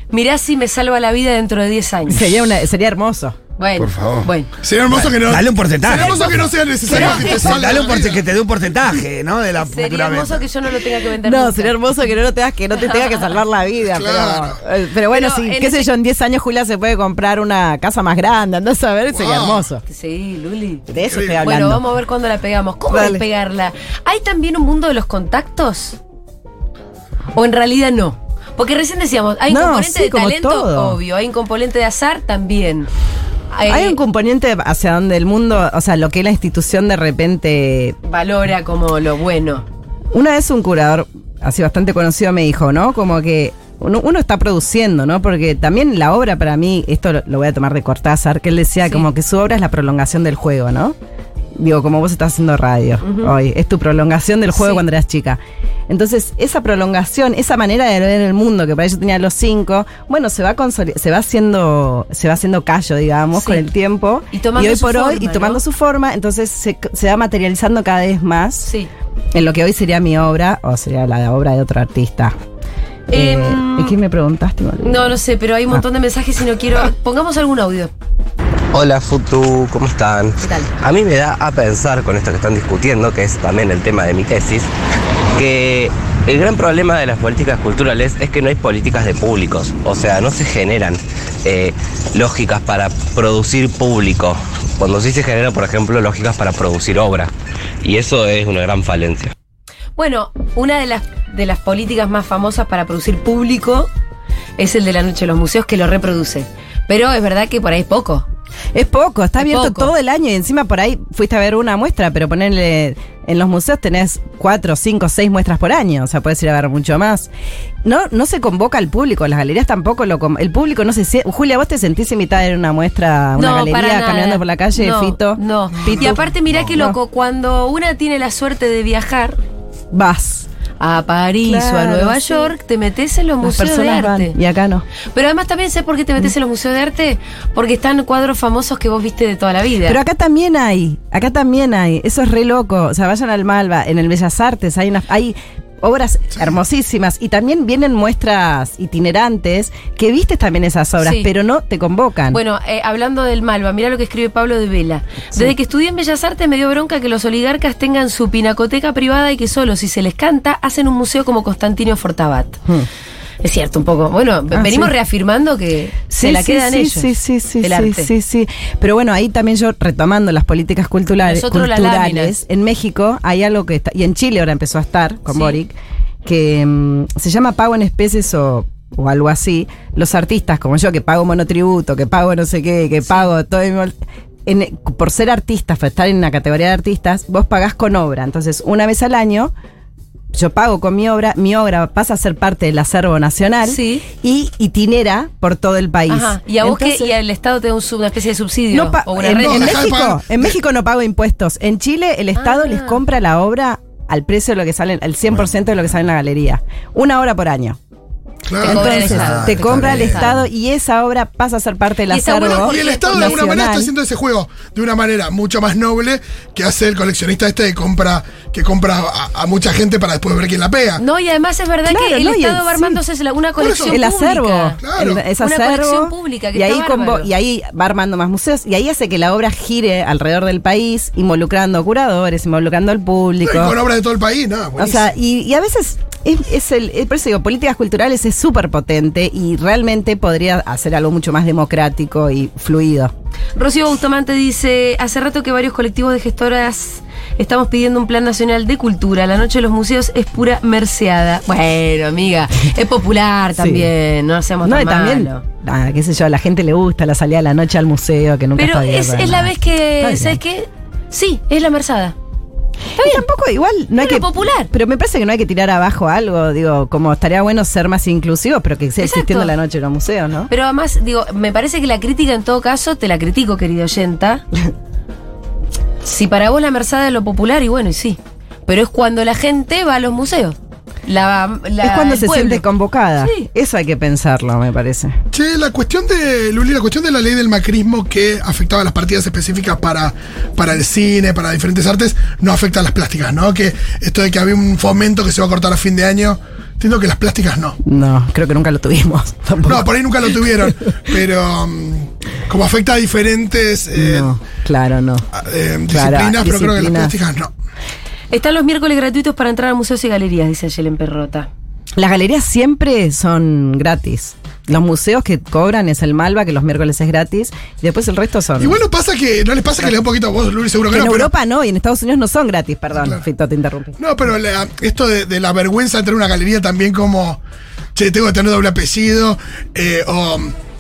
Mirá si me salva la vida dentro de 10 años. Sería, una, sería hermoso. Bueno, Por favor. Bueno. Sería hermoso que no. Dale un porcentaje. Sería hermoso que no sea necesario Pero- que te salga. Dale un la porce- vida. que te dé un porcentaje, ¿no? De la Sería futura hermoso venta. que yo no lo tenga que vender. No, nunca. sería hermoso que no, lo tengas, que no te tenga que salvar la vida. Claro. Pero, eh, pero bueno, Pero sí, en qué sé ese- yo, en 10 años Julia se puede comprar una casa más grande, andás a ver, sería Wow. hermoso. Sí, Luli. De eso estoy Bueno, hablando. Bueno, vamos a ver cuándo la pegamos. ¿Cómo Dale. pegarla? ¿Hay también un mundo de los contactos? ¿O en realidad no? Porque recién decíamos, hay un No, componente sí, de como talento, todo. obvio. Hay un componente de azar también. Eh, Hay un componente hacia donde el mundo, o sea, lo que la institución de repente. valora como lo bueno. Una vez un curador así bastante conocido me dijo, ¿no? Como que uno, uno está produciendo, ¿no? Porque también la obra para mí, esto lo, lo voy a tomar de Cortázar, que él decía Sí. como que su obra es la prolongación del juego, ¿no? Digo, como vos estás haciendo radio hoy, es tu prolongación del Sí. juego cuando eras chica. Entonces, esa prolongación, esa manera de ver el mundo, que para yo tenía los cinco, bueno, se va consoli- se va haciendo, se va haciendo callo, digamos, Sí. con el tiempo. Y tomando hoy su por hoy, forma, y tomando ¿no? su forma, entonces se, se va materializando cada vez más Sí. en lo que hoy sería mi obra o sería la obra de otro artista. Em, Eh, ¿y ¿Qué me preguntaste? Me olvidé. No, no sé, pero hay un montón de mensajes y no quiero. Pongamos algún audio. Hola Futu, ¿cómo están? ¿Qué tal? A mí me da a pensar con esto que están discutiendo, que es también el tema de mi tesis, que el gran problema de las políticas culturales es que no hay políticas de públicos, o sea, no se generan eh, lógicas para producir público, cuando sí se generan, por ejemplo, lógicas para producir obra, y eso es una gran falencia. Bueno, una de las, de las políticas más famosas para producir público es el de la Noche de los Museos, que lo reproduce. Pero es verdad que por ahí es poco. Es poco, está Es abierto poco. todo el año y encima por ahí fuiste a ver una muestra, pero ponerle en los museos tenés cuatro, cinco, seis muestras por año, o sea, puedes ir a ver mucho más. No, no se convoca al público, las galerías tampoco lo con- el público no se sie- Julia, vos te sentís invitada a ir a una muestra, a una no, galería para nada. caminando por la calle, No, Fito. No. Pitu? Y aparte, mirá No, qué no. loco, cuando una tiene la suerte de viajar Vas. a París o a Claro, Nueva sí. York, te metes en los Las museos de personas van, arte. y acá no. Pero además también sé por qué te metes en los museos de arte, porque están cuadros famosos que vos viste de toda la vida. Pero acá también hay, acá también hay, eso es re loco. O sea, vayan al Malva, en el Bellas Artes hay unas, hay obras hermosísimas y también vienen muestras itinerantes que vistes también esas obras, Sí. pero no te convocan. Bueno, eh, hablando del Malva, mira lo que escribe Pablo de Vela. Desde que estudié en Bellas Artes me dio bronca que los oligarcas tengan su pinacoteca privada y que solo si se les canta hacen un museo como Constantino Fortabat. Es cierto, un poco. Bueno, Hmm. Ah, venimos sí. reafirmando que se la quedan sí, ellos. Sí, sí, sí, el sí, arte. sí, sí. Pero bueno, ahí también yo retomando las políticas culturales, Nosotros las láminas. culturales en México hay algo que está, y en Chile ahora empezó a estar con Sí. Boric, que mm, se llama pago en especies o o algo así, los artistas como yo que pago monotributo, que pago no sé qué, que pago todo mi mol- en- por ser artista, por estar en una categoría de artistas, vos pagás con obra. Entonces, una vez al año, yo pago con mi obra, mi obra pasa a ser parte del acervo nacional Sí. y itinera por todo el país. Ajá. Y a vos que- Entonces- y al Estado te da un sub- una especie de subsidio no pa- o una en, red. en No, dejá de México, pagar. en México no pago impuestos. En Chile el Estado Ah. les compra la obra al precio de lo que sale, al 100% de lo que sale en la galería. Una obra por año. Te Claro. cobra el Entonces, Estado. te Te compra cobra el el Estado y esa obra pasa a ser parte del Y está acervo. bueno Y el Estado de alguna manera está haciendo ese juego de una manera mucho más noble que hace el coleccionista este que compra, que compra a, a mucha gente para después ver quién la pega. No, y además es verdad Claro, que el no, y el- Estado va armándose la- una colección el acervo. pública. Claro. el- es Una acervo. colección pública, que y, ahí está con- bárbaro. y ahí va armando más museos. Y ahí hace que la obra gire alrededor del país, involucrando curadores, involucrando al No, público. y con obras de todo el país, nada. O buenísimo. sea, y, y a veces es, es el, es- por eso digo, políticas culturales es súper potente y realmente podría hacer algo mucho más democrático y fluido. Rocío Bustamante dice, hace rato que varios colectivos de gestoras estamos pidiendo un plan nacional de cultura. La noche de los museos es pura merceada. Bueno, amiga, es popular Ah, también, no hacemos No, tan y también, malo. ah, qué sé yo, a la gente le gusta la salida a la noche al museo, que nunca Pero está bien, es, pero es la nada. vez Está que, bien. ¿sabes qué? Sí, es la merceada. Y tampoco igual no hay Pero que popular. pero me parece que no hay que tirar abajo algo digo como estaría bueno ser más inclusivo pero que sea Exacto. existiendo la noche en los museos no Pero además, digo, me parece que la crítica en todo caso, te la critico, querido oyenta. si para vos la merced es lo popular, y bueno, y sí. Pero es cuando la gente va a los museos. La, la- es cuando el se pueblo. siente convocada Sí. eso hay que pensarlo me parece Che, la cuestión de, Luli, la cuestión de la ley del macrismo que afectaba las partidas específicas para, para el cine, para diferentes artes, no afecta a las plásticas, ¿no? Que esto de que había un fomento que se va a cortar a fin de año, entiendo que las plásticas no. no creo que nunca lo tuvimos tampoco. No, por ahí nunca lo tuvieron, pero mm, como afecta a diferentes eh, No, claro no a- eh, Claro, disciplinas, pero creo que las disciplinas. plásticas no. Están los miércoles gratuitos para entrar a museos y galerías, dice Yelen Perrota. Las galerías siempre son gratis. Los museos que cobran es el Malva, que los miércoles es gratis, y después el resto son. Y bueno, pasa que, no les pasa que le da un poquito a vos, Luli, seguro en que no, pero Europa no, y en Estados Unidos no son gratis, perdón, Fito, te interrumpí. No, pero la- esto de, de la vergüenza de entrar a una galería también como, che, tengo que tener doble apellido, eh, o